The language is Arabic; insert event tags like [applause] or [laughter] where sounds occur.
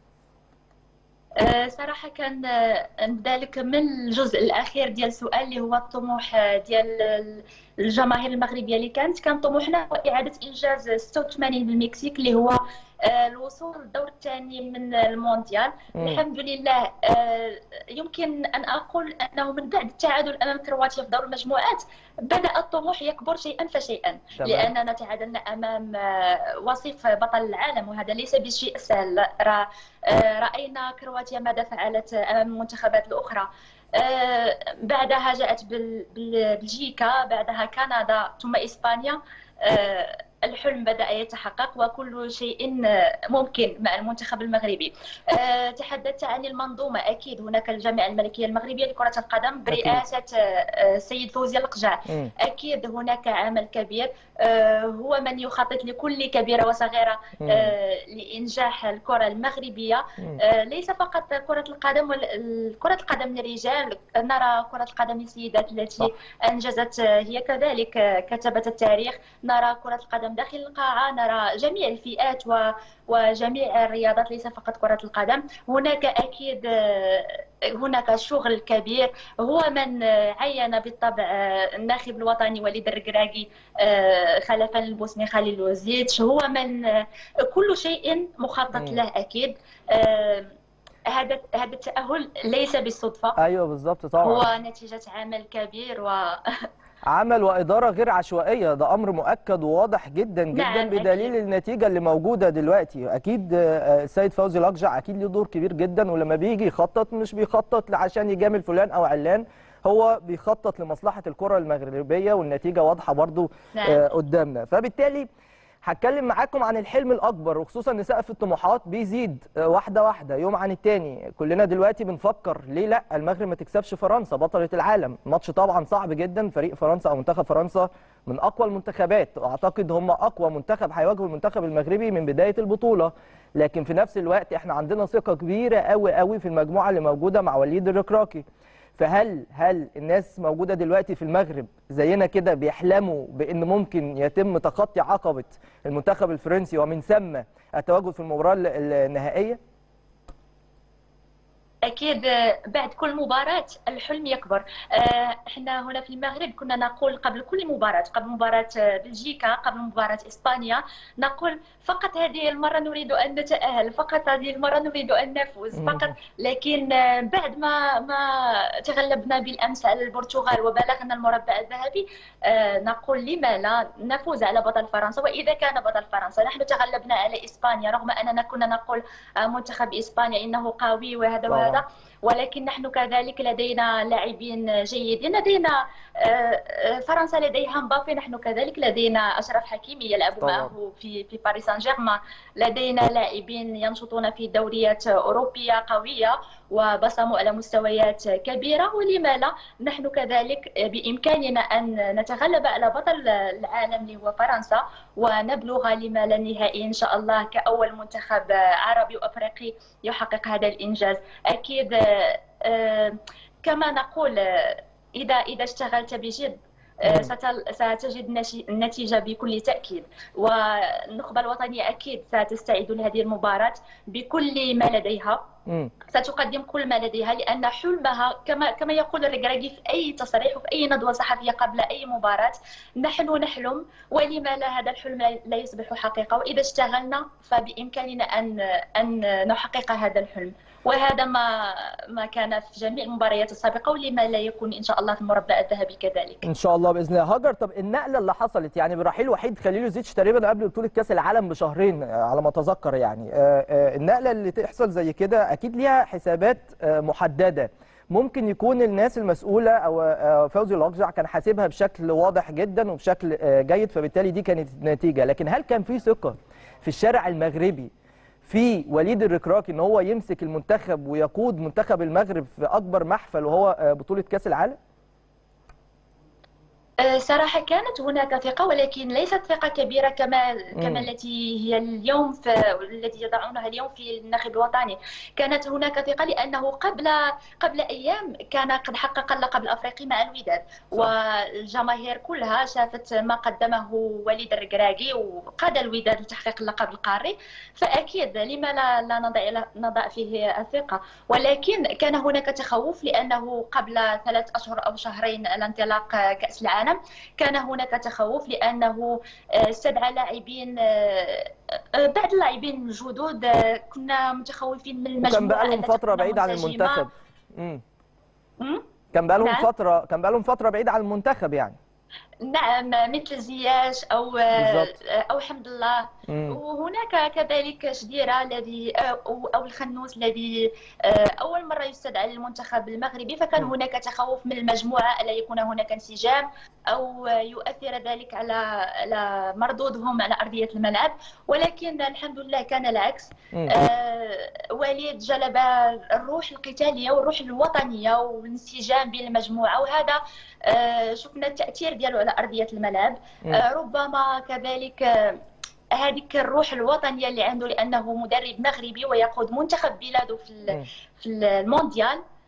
آه، صراحة كان آه، ذلك من الجزء الأخير ديال السؤال اللي هو الطموح آه، ديال ال- الجماهير المغربية اللي كانت كان طموحنا هو إعادة إنجاز 86 بالمكسيك اللي هو الوصول للدور الثاني من المونديال مم. الحمد لله آه، يمكن أن أقول أنه من بعد التعادل أمام كرواتيا في دور المجموعات بدأ الطموح يكبر شيئا فشيئا تمام. لأننا تعادلنا أمام آه، وصيف بطل العالم وهذا ليس بشيء سهل راه آه، رأينا كرواتيا ماذا فعلت أمام المنتخبات الأخرى آه، بعدها جاءت بل- بل- بلجيكا بعدها كندا ثم إسبانيا آه، الحلم بدأ يتحقق وكل شيء ممكن مع المنتخب المغربي. آه، تحدثت عن المنظومة. أكيد هناك الجامعة الملكية المغربية لكرة القدم برئاسة آه، آه، السيد فوزي القجع. أكيد هناك عمل كبير. آه، هو من يخطط لكل كبيرة وصغيرة لإنجاح الكرة المغربية. ليس فقط كرة القدم كرة القدم للرجال. نرى كرة القدم للسيدات التي أنجزت هي كذلك كتبت التاريخ. نرى كرة القدم داخل القاعة نرى جميع الفئات وجميع الرياضات ليس فقط كرة القدم. هناك أكيد آه، هناك شغل كبير. هو من آه، عين بالطبع آه، الناخب الوطني وليد الركراكي خلفا البوسني خليل وزيتش هو من كل شيء مخطط. له أكيد. آه، هذا هذا التأهل ليس بالصدفة. أيوه بالظبط طبعا. هو نتيجة عمل كبير و [laughs] عمل وإدارة غير عشوائية ده أمر مؤكد وواضح جدا جدا نعم، بدليل أكيد. النتيجة اللي موجودة دلوقتي أكيد آه، السيد فوزي الأقجع أكيد له دور كبير جدا ولما بيجي يخطط مش بيخطط عشان يجامل فلان أو علان هو بيخطط لمصلحة الكرة المغربية والنتيجة واضحة برضو نعم. آه، قدامنا فبالتالي هتكلم معاكم عن الحلم الأكبر وخصوصا إن سقف الطموحات بيزيد آه، واحدة واحدة يوم عن التاني. كلنا دلوقتي بنفكر ليه لأ؟ المغرب ما تكسبش فرنسا بطلة العالم. ماتش طبعا صعب جدا فريق فرنسا أو منتخب فرنسا من أقوى المنتخبات. وأعتقد هم أقوى منتخب هيواجهوا المنتخب المغربي من بداية البطولة. لكن في نفس الوقت إحنا عندنا ثقة كبيرة قوي قوي في المجموعة اللي موجودة مع وليد الركراكي. فهل هل الناس موجودة دلوقتي في المغرب زينا كده بيحلموا بإن ممكن يتم تخطي عقبة المنتخب الفرنسي ومن ثم التواجد في المباراة ال- النهائية؟ أكيد بعد كل مباراة الحلم يكبر. إحنا هنا في المغرب كنا نقول قبل كل مباراة قبل مباراة بلجيكا قبل مباراة إسبانيا نقول فقط هذه المرة نريد أن نتأهل فقط هذه المرة نريد أن نفوز فقط. لكن بعد ما ما تغلبنا بالأمس على البرتغال وبلغنا المربع الذهبي نقول لما لا نفوز على بطل فرنسا؟ وإذا كان بطل فرنسا نحن تغلبنا على إسبانيا رغم أننا كنا نقول منتخب إسبانيا إنه قوي وهذا وهذا が ولكن نحن كذلك لدينا لاعبين جيدين لدينا فرنسا لديها مبابي نحن كذلك لدينا أشرف حكيمي يلعب معه في في باريس سان جيرمان لدينا لاعبين ينشطون في دوريات أوروبية قوية وبصموا على مستويات كبيرة. ولما لا نحن كذلك بإمكاننا أن نتغلب على بطل العالم اللي هو فرنسا ونبلغ لما لا نهائي إن شاء الله كأول منتخب عربي وافريقي يحقق هذا الإنجاز. أكيد كما نقول إذا إذا اشتغلت بجد ستجد النتيجة بكل تأكيد. والنخبة الوطنية أكيد ستستعد لهذه المباراة بكل ما لديها. ستقدم كل ما لديها لأن حلمها كما كما يقول الركراكي في أي تصريح وفي أي ندوة صحفية قبل أي مباراة نحن نحلم ولما لا هذا الحلم لا يصبح حقيقة. وإذا اشتغلنا فبإمكاننا أن أن نحقق هذا الحلم. وهذا ما ما كان في جميع المباريات السابقة ولما لا يكون إن شاء الله في المربع الذهبي كذلك. إن شاء الله بإذن الله. هاجر طب النقلة اللي حصلت يعني برحيل وحيد خليلوزيتش تقريبا قبل بطولة كأس العالم بشهرين على ما أتذكر يعني. النقلة اللي تحصل زي كده أكيد ليها حسابات محددة. ممكن يكون الناس المسؤولة أو فوزي الاقجع كان حاسبها بشكل واضح جدا وبشكل جيد فبالتالي دي كانت النتيجة لكن هل كان في ثقة في الشارع المغربي في وليد الركراكي إن هو يمسك المنتخب ويقود منتخب المغرب في أكبر محفل وهو بطولة كأس العالم؟ صراحة كانت هناك ثقة ولكن ليست ثقة كبيرة كما كما التي هي اليوم التي يضعونها اليوم في الناخب الوطني. كانت هناك ثقة لأنه قبل قبل أيام كان قد حقق اللقب الأفريقي مع الوداد. والجماهير كلها شافت ما قدمه وليد الركراكي وقاد الوداد لتحقيق اللقب القاري. فأكيد لما لا, لا نضع نضع فيه الثقة. ولكن كان هناك تخوف لأنه قبل ثلاث أشهر أو شهرين على انطلاق كأس العالم. كان هناك تخوف لأنه استدعى لاعبين بعض اللاعبين الجدد كنا متخوفين من المجموعة كان بقالهم فترة بعيد عن المنتخب. كان بقالهم نعم. فترة كان بقالهم فترة بعيد عن المنتخب يعني. نعم مثل زياش أو بالزبط. أو حمد الله مم. وهناك كذلك شديرة الذي أو الخنوس الذي أول مرة يستدعى للمنتخب المغربي فكان مم. هناك تخوف من المجموعة ألا يكون هناك انسجام أو يؤثر ذلك على على مردودهم على أرضية الملعب ولكن الحمد لله كان العكس آه وليد جلب الروح القتالية والروح الوطنية والانسجام بين المجموعة وهذا آه شفنا التأثير ديالو على أرضية الملعب. آه ربما كذلك هذيك الروح الوطنية اللي عنده لأنه مدرب مغربي ويقود منتخب بلاده في في المونديال.